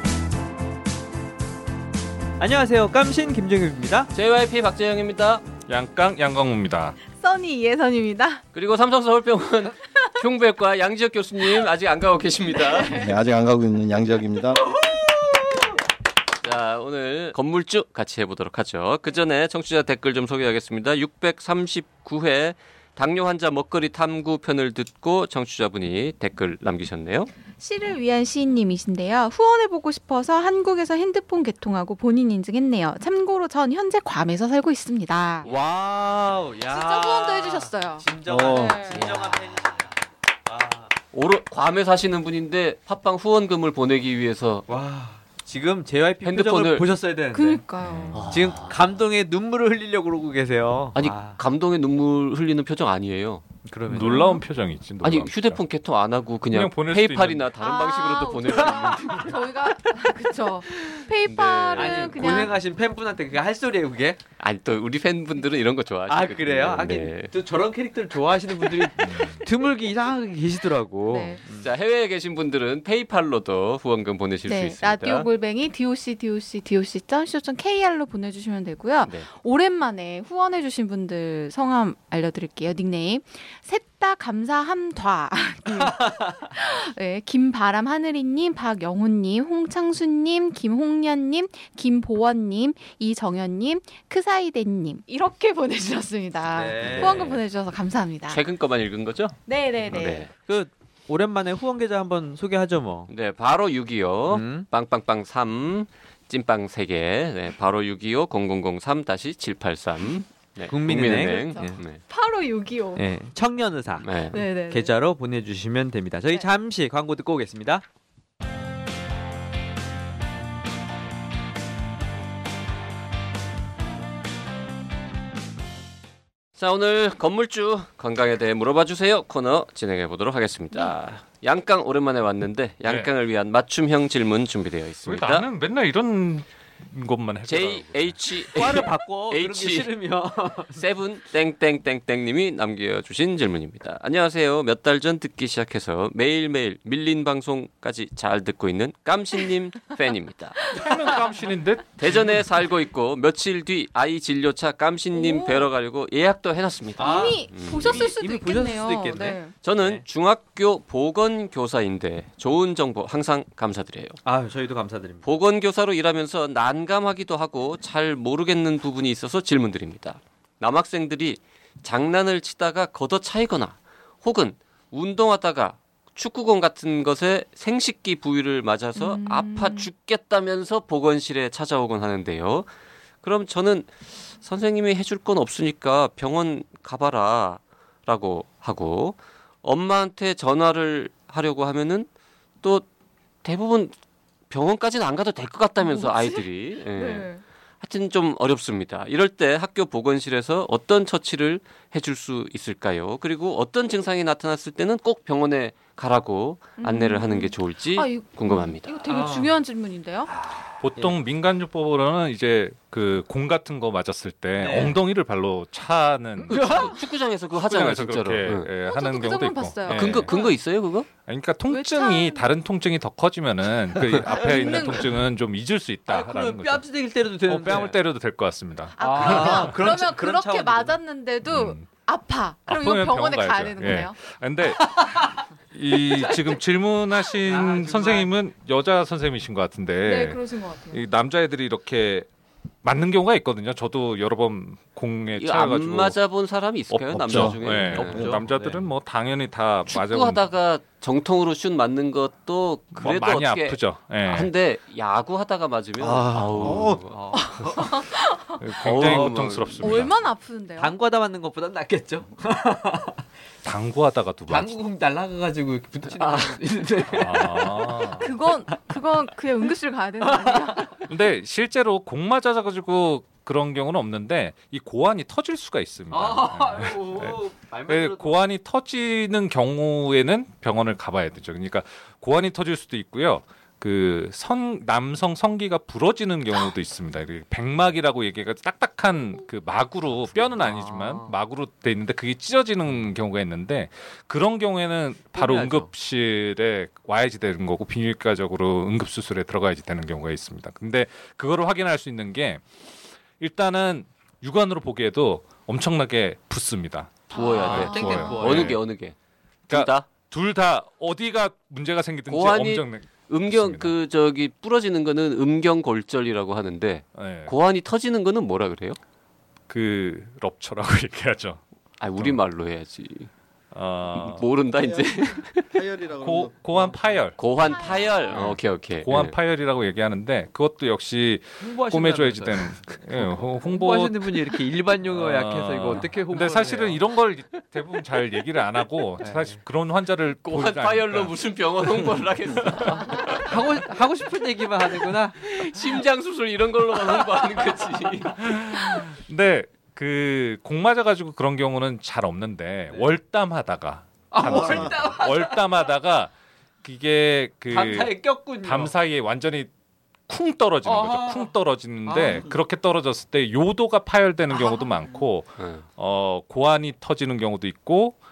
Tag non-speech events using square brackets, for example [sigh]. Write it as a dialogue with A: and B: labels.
A: 안녕하세요. 깜신 김종엽입니다.
B: JYP 박재영입니다.
C: 양깡 양광우입니다.
D: 써니 이예선입니다.
B: 그리고 삼성서울병원 [laughs] 흉부외과 양지혁 교수님 아직 안 가고 계십니다.
C: [laughs]
E: 네, 아직 안 가고 있는 양지혁입니다.
B: 자, 오늘 건물주 같이 해보도록 하죠. 그 전에 청취자 댓글 좀 소개하겠습니다. 639회 당뇨 환자 먹거리 탐구 편을 듣고 청취자분이 댓글 남기셨네요.
D: 시를 위한 시인님이신데요. 후원해보고 싶어서 한국에서 핸드폰 개통하고 본인 인증했네요. 참고로 전 현재 괌에서 살고 있습니다.
B: 와우, 야.
D: 진짜 후원도 해주셨어요.
B: 진정한,
E: 어.
B: 진정한 팬이시네요. 오로, 괌에 사시는 분인데 팟빵 후원금을 보내기 위해서
A: 와, 지금 JYP
B: 핸드폰을-
A: 표정을 보셨어야 되는데.
D: 그니까요.
A: 지금 감동에 눈물을 흘리려고 그러고 계세요.
B: 아니
A: 아,
B: 감동의 눈물 흘리는 표정 아니에요.
A: 그러면
C: 놀라운 표정이 있지. 놀라운
B: 아니
C: 표정.
B: 휴대폰 개통 안 하고 그냥,
C: 그냥 보낼 수도
B: 페이팔이나 다른
D: 아,
B: 방식으로도 보낼 수
D: 우리가-
B: 있는.
D: [laughs]
B: 네.
D: 저희가 그쵸. 페이팔은
A: 아니,
D: 네, 그냥
A: 고생하신 팬분한테 그게 할 소리예요, 그게?
B: 아니 또 우리 팬분들은 이런 거 좋아하시거든요.
A: 아, 그래요? 하긴
B: 네.
A: 또 저런 캐릭터를 좋아하시는
B: [laughs]
A: 분들이 드물게 이상하게 계시더라고.
D: 네,
B: 자 해외에 계신 분들은 페이팔로도 후원금 보내실 수
D: 네,
B: 있습니다.
D: 라디오 골뱅이 doc doc doc co kr로 보내주시면 되고요.
B: 네.
D: 오랜만에 후원해주신 분들 성함 알려드릴게요. 닉네임 셋다 감사함다. [laughs] 네, 김바람 하늘이님, 박영훈님, 홍창수님, 김홍련님, 김보원님, 이정현님, 크사이데님 이렇게 보내주셨습니다.
A: 네.
D: 후원금 보내주셔서 감사합니다.
B: 최근 거만 읽은 거죠?
D: 네네네.
B: 네.
A: 그 오랜만에 후원 계좌 한번 소개하죠, 뭐.
B: 네, 바로 625
A: 음.
B: 빵빵빵 3 찐빵 3개. 네, 바로 625 0003 다시 783. 네,
A: 국민은행.
B: 국민은행.
D: 그렇죠.
B: 네.
D: 바로 625.
A: 예, 청년 의사.
B: 네.
D: 네네.
A: 계좌로 보내주시면 됩니다. 저희
D: 네.
A: 잠시 광고 듣고 오겠습니다. [laughs]
B: 자 오늘 건물주 건강에 대해 물어봐 주세요 코너 진행해 보도록 하겠습니다.
D: 네.
B: 양깡 오랜만에 왔는데 양깡을
A: 네.
B: 위한 맞춤형 질문 준비되어
C: 왜
B: 있습니다.
C: 나는 맨날 이런 것만 해. [laughs]
B: J H
A: 과를 바꿔
B: H.
A: 그런 게 싫으면
B: 세븐 땡땡땡땡님이 남겨주신 질문입니다. 안녕하세요. 몇 달 전 듣기 시작해서 매일 매일 밀린 방송까지 잘 듣고 있는 깜신님 [laughs] 팬입니다.
C: 태명 깜신인데
B: 대전에 살고 있고 며칠 뒤 아이 진료차 깜신님
D: 오.
B: 뵈러 가려고 예약도 해놨습니다.
D: 이미 보셨을 수도
A: 이미 보셨을
D: 있겠네요.
A: 수도 있겠네.
D: 네.
B: 저는
A: 네.
B: 중학교 보건교사인데 좋은 정보 항상 감사드려요.
A: [laughs] 아 저희도 감사드립니다.
B: 보건교사로 일하면서 난감하기도 하고 잘 모르겠는 부분이 있어서 질문드립니다. 남학생들이 장난을 치다가 걷어 차이거나 혹은 운동하다가 축구공 같은 것에 생식기 부위를 맞아서
D: 음.
B: 아파 죽겠다면서 보건실에 찾아오곤 하는데요. 그럼 저는 선생님이 해줄 건 없으니까 병원 가봐라 라고 하고 엄마한테 전화를 하려고 하면은 또 대부분 병원까지는 안 가도 될 것 같다면서 아이들이 예.
D: 네.
B: 하여튼 좀 어렵습니다. 이럴 때 학교 보건실에서 어떤 처치를 해줄 수 있을까요? 그리고 어떤 증상이 나타났을 때는 꼭 병원에 가라고 안내를 하는 게 좋을지
D: 아, 이거-
B: 궁금합니다.
D: 이거 되게
A: 아.
D: 중요한 질문인데요.
C: 보통
B: 예.
C: 민간요법으로는 이제 그 공 같은 거 맞았을 때
A: 네.
C: 엉덩이를 발로 차는
B: 그 축구장에서 그거 [laughs] 하잖아요,
C: 그래서
B: 진짜로.
C: 그렇게
B: 응.
C: 예,
D: 어, 저도
C: 하는
D: 그
C: 경우도
D: 장면
C: 있고.
D: 봤어요.
C: 예.
D: 아,
B: 근거 근거 있어요, 그거?
C: 그러니까
D: 왜
C: 통증이
D: 참-
C: 다른 통증이 더 커지면은
B: [laughs]
C: 그 앞에 있는
D: 있는 거.
C: 통증은 좀 잊을 수 있다라는
A: 아, 그럼
C: 거죠.
A: 뺨스 대길 때려도
C: 어,
A: 되는데
C: 뺨을 때려도 될 것 같습니다.
D: 아,
A: 아,
D: 그러면 그러면
A: 그런 차- 그런
D: 그렇게
A: 차원이구나.
D: 맞았는데도
C: 음.
D: 아파. 그럼 이거
C: 아프면 병원
D: 병원에 가야
C: 가야죠.
D: 되는
C: 예.
D: 거네요.
B: [laughs]
C: 근데 이 지금 질문하신
A: 아, 정말.
C: 선생님은 여자 선생님이신 것 같은데
D: 네, 그러신 것 같아요.
C: 이 남자애들이 이렇게 맞는 경우가 있거든요. 저도 여러 번 공에
B: 이거 안
C: 차가지고
B: 맞아본 사람이 있을까요,
E: 없-
B: 남자
E: 없죠.
B: 중에?
C: 네.
B: 없죠.
C: 남자들은 뭐 당연히 다 맞아.
B: 축구하다가 정통으로 슛 맞는 것도
C: 뭐
B: 그래도
C: 많이
B: 어떻게
C: 아프죠. 예.
B: 한데 야구하다가 맞으면
E: 아.
B: 아우
A: 어,
C: 굉장히
B: 어우,
C: 고통스럽습니다.
D: 얼마나 아프는데요?
A: 당구하다 맞는 것보단 낫겠죠.
C: 당구하다가도 맞아.
A: 뭐, 당구공 날라가가지고 이렇게 부딪히는 거 있는데 [laughs]
C: 아.
D: 그건 그건 그냥 응급실 가야 되는 거예요.
C: 근데 실제로 공 맞아가지고 그런 경우는 없는데 이 고환이 터질 수가 있습니다.
B: 아,
C: 네.
B: 아이고, 말만
C: 네,
B: 들어도
C: 고환이 터지는 경우에는 병원을 가봐야 되죠. 그러니까 고환이 터질 수도 있고요. 그 성, 남성 성기가 부러지는 경우도 있습니다. 이렇게 백막이라고 얘기가 딱딱한 그 마구로 뼈는
B: 아.
C: 아니지만 마구로 돼 있는데 그게 찢어지는 경우가 있는데 그런 경우에는 바로
B: 끝내야죠.
C: 응급실에 와야지 되는 거고 비뇨기과적으로 응급 수술에 들어가야지 되는 경우가 있습니다. 근데 그거를 확인할 수 있는 게 일단은 육안으로 보기에도 엄청나게 붓습니다.
B: 부어야 돼.
D: 아,
C: 땡땡 부어요. 부어요.
B: 어느
C: 네.
B: 게 어느 게. 둘
C: 그러니까
B: 다
C: 둘 다 어디가 문제가 생기든지
B: 고환이-
C: 엄청나.
B: 음경
C: 좋습니다.
B: 그 저기 부러지는 거는 음경골절이라고 하는데
C: 예,
B: 고환이 터지는 거는 뭐라 그래요?
C: 그 럽처라고 [laughs] 얘기하죠.
B: 아 우리 말로 해야지.
C: 어,
B: 모른다 이제. [laughs]
E: 파열이라고
C: 고
A: 네.
C: 고환 파열.
B: 고환 파열. 어, 오케이 오케이.
C: 고환
B: 예.
C: 파열이라고 얘기하는데 그것도 역시 꿰매줘야지 되는 예,
B: [laughs]
C: 홍- 홍보
A: 홍보하시는 분이 이렇게 일반 용어
C: 아.
A: 약해서 이거 어떻게 홍보?
C: 근데 사실은 이런 걸 대부분 잘 얘기를 안 하고
A: [laughs] 네.
C: 사실 그런 환자를 그러니까.
B: 고환
C: 보지 않으니까.
B: 파열로 무슨 병원 홍보를 하겠어?
C: [laughs]
A: 하고 하고 싶은 얘기만 하는구나.
B: 심장 수술 이런 걸로만 홍보하는
C: [laughs]
B: 거지.
C: 근데 그 공맞아 가지고 그런 경우는 잘 없는데
A: 네.
C: 월담하다가
B: 월담.
C: 월담하다가 그게 그
A: 감사에 꼈군요.
C: 담 사이에 완전히 쿵 떨어지는
A: 아하.
C: 거죠. 쿵 떨어지는데
A: 아.
C: 그렇게 떨어졌을 때 요도가 파열되는 경우도 많고
B: 예.
C: 어 고환이 터지는 경우도 있고